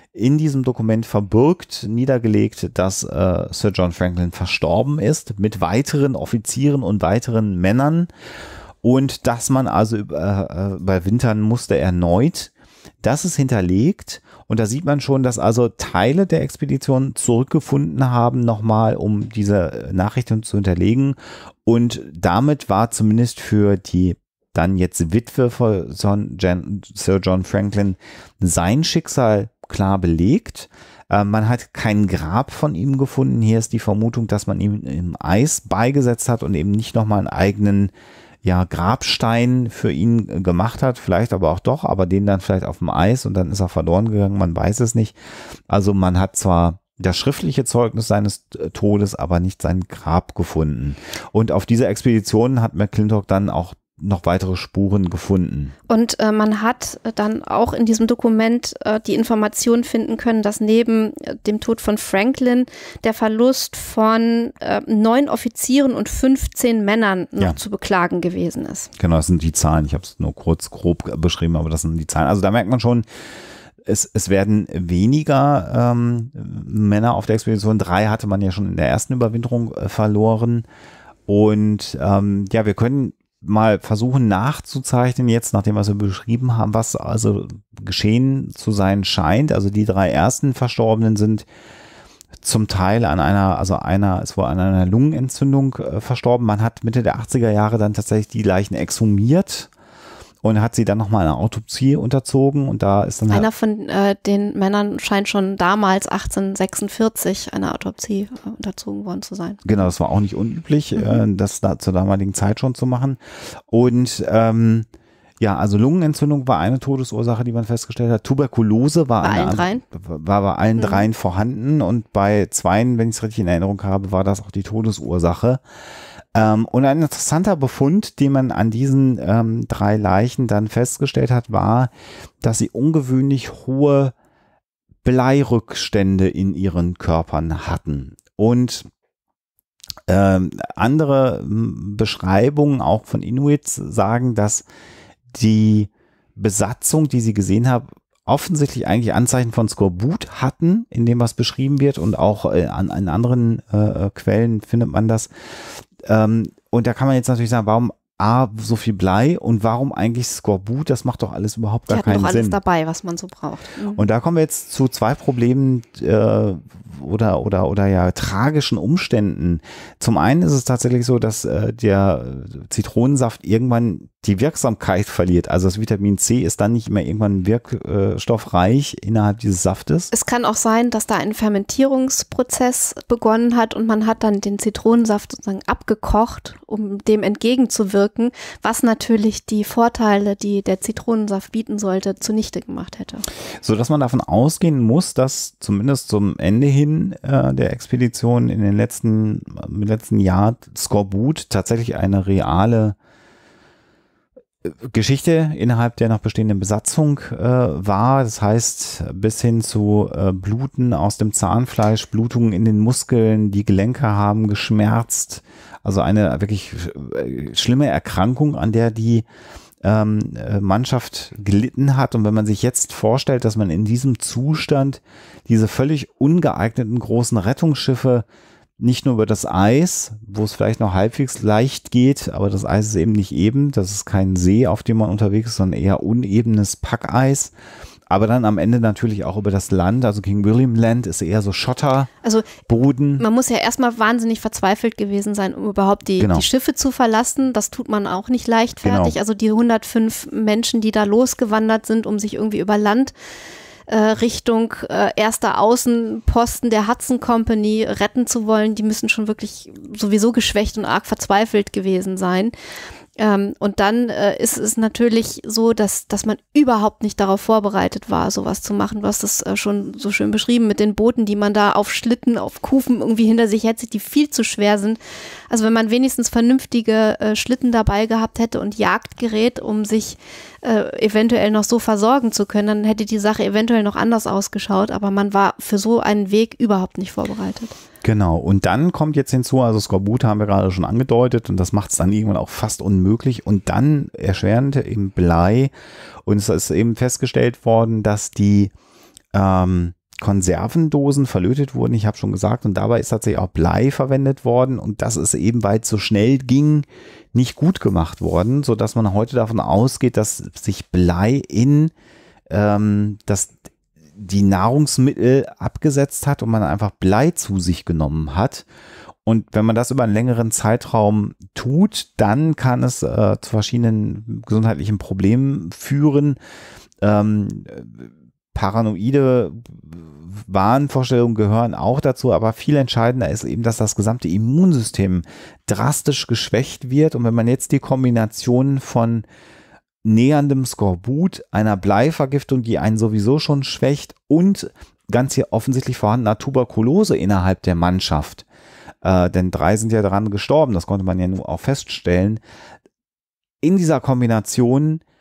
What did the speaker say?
in diesem Dokument verbirgt, niedergelegt, dass äh, Sir John Franklin verstorben ist mit weiteren Offizieren und weiteren Männern und dass man also äh, überwintern musste erneut. Das ist hinterlegt und da sieht man schon, dass also Teile der Expedition zurückgefunden haben, nochmal, um diese Nachrichten zu hinterlegen. Und damit war zumindest für die dann jetzt Witwe von Sir John Franklin sein Schicksal klar belegt. Äh, man hat kein Grab von ihm gefunden. Hier ist die Vermutung, dass man ihm im Eis beigesetzt hat und eben nicht nochmal einen eigenen ja, Grabstein für ihn äh, gemacht hat, vielleicht aber auch doch, aber den dann vielleicht auf dem Eis und dann ist er verloren gegangen, man weiß es nicht. Also man hat zwar das schriftliche Zeugnis seines äh, Todes, aber nicht sein Grab gefunden. Und auf dieser Expedition hat McClintock dann auch noch weitere Spuren gefunden. Und äh, man hat dann auch in diesem Dokument äh, die Information finden können, dass neben äh, dem Tod von Franklin der Verlust von äh, neun Offizieren und 15 Männern noch Ja. zu beklagen gewesen ist. Genau, das sind die Zahlen. Ich habe es nur kurz grob beschrieben, aber das sind die Zahlen. Also da merkt man schon, es, es werden weniger ähm, Männer auf der Expedition. Drei hatte man ja schon in der ersten Überwinterung äh, verloren. Und ähm, ja, wir können mal versuchen nachzuzeichnen, jetzt nachdem wir so beschrieben haben, was also geschehen zu sein scheint. Also die drei ersten Verstorbenen sind zum Teil an einer, also einer ist wohl an einer Lungenentzündung äh, verstorben. Man hat Mitte der 80er Jahre dann tatsächlich die Leichen exhumiert und hat sie dann nochmal einer Autopsie unterzogen und da ist dann halt Einer von äh, den Männern scheint schon damals 1846 einer Autopsie äh, unterzogen worden zu sein. Genau, das war auch nicht unüblich, äh, das da zur damaligen Zeit schon zu machen. Und ähm, ja, also Lungenentzündung war eine Todesursache, die man festgestellt hat. Tuberkulose war Bei eine allen dreien? war bei allen Mhm. dreien vorhanden und bei zweien, wenn ich es richtig in Erinnerung habe, war das auch die Todesursache. Ähm, und ein interessanter Befund, den man an diesen ähm, drei Leichen dann festgestellt hat, war, dass sie ungewöhnlich hohe Bleirückstände in ihren Körpern hatten. Und ähm, andere m, Beschreibungen auch von Inuits sagen, dass die Besatzung, die sie gesehen haben, offensichtlich eigentlich Anzeichen von Skorbut hatten, in dem was beschrieben wird und auch äh, an, an anderen äh, Quellen findet man das. Ähm, und da kann man jetzt natürlich sagen, warum A, so viel Blei und warum eigentlich Skorbut? Das macht doch alles überhaupt Die gar keinen doch alles Sinn. dabei, was man so braucht. Mhm. Und da kommen wir jetzt zu zwei Problemen äh, oder, oder, oder ja tragischen Umständen. Zum einen ist es tatsächlich so, dass äh, der Zitronensaft irgendwann die Wirksamkeit verliert. Also das Vitamin C ist dann nicht mehr irgendwann wirkstoffreich innerhalb dieses Saftes. Es kann auch sein, dass da ein Fermentierungsprozess begonnen hat und man hat dann den Zitronensaft sozusagen abgekocht, um dem entgegenzuwirken, was natürlich die Vorteile, die der Zitronensaft bieten sollte, zunichte gemacht hätte. So dass man davon ausgehen muss, dass zumindest zum Ende hin äh, der Expedition in den letzten, im letzten Jahr Skorbut tatsächlich eine reale Geschichte innerhalb der noch bestehenden Besatzung äh, war. Das heißt, bis hin zu äh, Bluten aus dem Zahnfleisch, Blutungen in den Muskeln, die Gelenke haben geschmerzt. Also eine wirklich äh, schlimme Erkrankung, an der die ähm, äh, Mannschaft gelitten hat. Und wenn man sich jetzt vorstellt, dass man in diesem Zustand diese völlig ungeeigneten großen Rettungsschiffe nicht nur über das Eis, wo es vielleicht noch halbwegs leicht geht, aber das Eis ist eben nicht eben. Das ist kein See, auf dem man unterwegs ist, sondern eher unebenes Packeis. Aber dann am Ende natürlich auch über das Land. Also King William Land ist eher so Schotter, Also Boden. man muss ja erstmal wahnsinnig verzweifelt gewesen sein, um überhaupt die, Genau. die Schiffe zu verlassen. Das tut man auch nicht leichtfertig. Genau. Also die 105 Menschen, die da losgewandert sind, um sich irgendwie über Land äh, Richtung äh, erster Außenposten der Hudson Company retten zu wollen, die müssen schon wirklich sowieso geschwächt und arg verzweifelt gewesen sein. Ähm, und dann äh, ist es natürlich so, dass, dass man überhaupt nicht darauf vorbereitet war, sowas zu machen. Du hast das äh, schon so schön beschrieben mit den Booten, die man da auf Schlitten, auf Kufen irgendwie hinter sich herzieht, die viel zu schwer sind. Also wenn man wenigstens vernünftige äh, Schlitten dabei gehabt hätte und Jagdgerät, um sich äh, eventuell noch so versorgen zu können, dann hätte die Sache eventuell noch anders ausgeschaut. Aber man war für so einen Weg überhaupt nicht vorbereitet. Genau, und dann kommt jetzt hinzu, also Skorbut haben wir gerade schon angedeutet und das macht es dann irgendwann auch fast unmöglich und dann erschwerend eben Blei und es ist eben festgestellt worden, dass die ähm, Konservendosen verlötet wurden, ich habe schon gesagt, und dabei ist tatsächlich auch Blei verwendet worden und das ist eben, weil es so schnell ging, nicht gut gemacht worden, sodass man heute davon ausgeht, dass sich Blei in ähm, das die Nahrungsmittel abgesetzt hat und man einfach Blei zu sich genommen hat. Und wenn man das über einen längeren Zeitraum tut, dann kann es äh, zu verschiedenen gesundheitlichen Problemen führen. Ähm, paranoide Wahnvorstellungen gehören auch dazu, aber viel entscheidender ist eben, dass das gesamte Immunsystem drastisch geschwächt wird. Und wenn man jetzt die Kombination von näherndem Skorbut, einer Bleivergiftung, die einen sowieso schon schwächt und ganz hier offensichtlich vorhandener Tuberkulose innerhalb der Mannschaft, äh, denn drei sind ja daran gestorben, das konnte man ja nur auch feststellen, in dieser Kombination